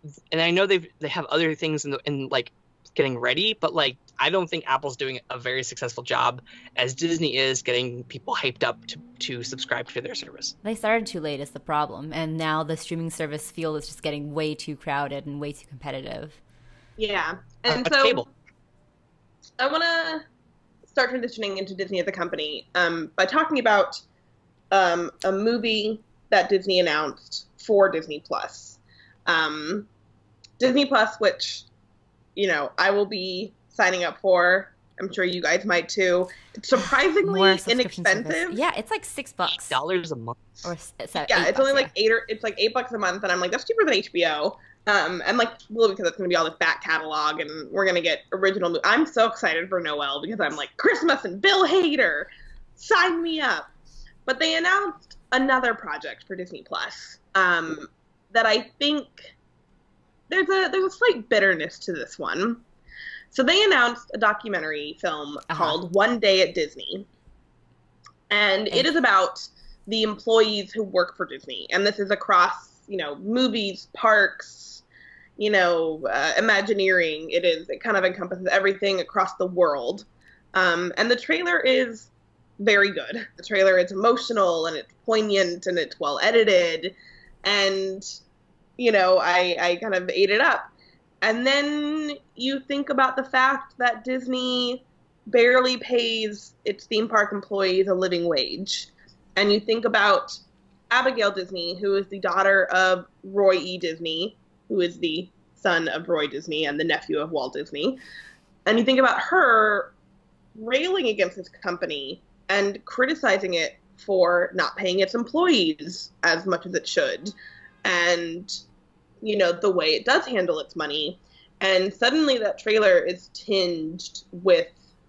and I know they've they have other things in the in like getting ready, but like I don't think Apple's doing a very successful job as Disney is getting people hyped up to to subscribe to their service. They started too late is the problem, and now the streaming service field is just getting way too crowded and way too competitive. Yeah. Uh, And but so cable. I want to start transitioning into Disney as a company um, by talking about um, a movie that Disney announced for Disney Plus. Um, Disney Plus, which, you know, I will be signing up for. I'm sure you guys might too. It's surprisingly More subscription service. inexpensive. Yeah, it's like six bucks. dollars a month. Or s- yeah, eight it's only bucks, like eight or it's like eight bucks a month, and I'm like, that's cheaper than HBO. Um, and like, well, because it's gonna be all this back catalog, and we're gonna get original. mo- I'm so excited for Noel because I'm like Christmas and Bill Hader, sign me up. But they announced another project for Disney Plus um, that I think there's a there's a slight bitterness to this one. So they announced a documentary film Uh-huh. called One Day at Disney, and it is about the employees who work for Disney, and this is across you know movies, parks, you know, uh, Imagineering. It is it kind of encompasses everything across the world, um, and the trailer is very good. The trailer is emotional and it's poignant and it's well edited, and you know I I kind of ate it up, and then you think about the fact that Disney barely pays its theme park employees a living wage. And you think about Abigail Disney, who is the daughter of Roy E. Disney, who is the son of Roy Disney and the nephew of Walt Disney. And you think about her railing against this company and criticizing it for not paying its employees as much as it should. And, you know, the way it does handle its money. And suddenly that trailer is tinged with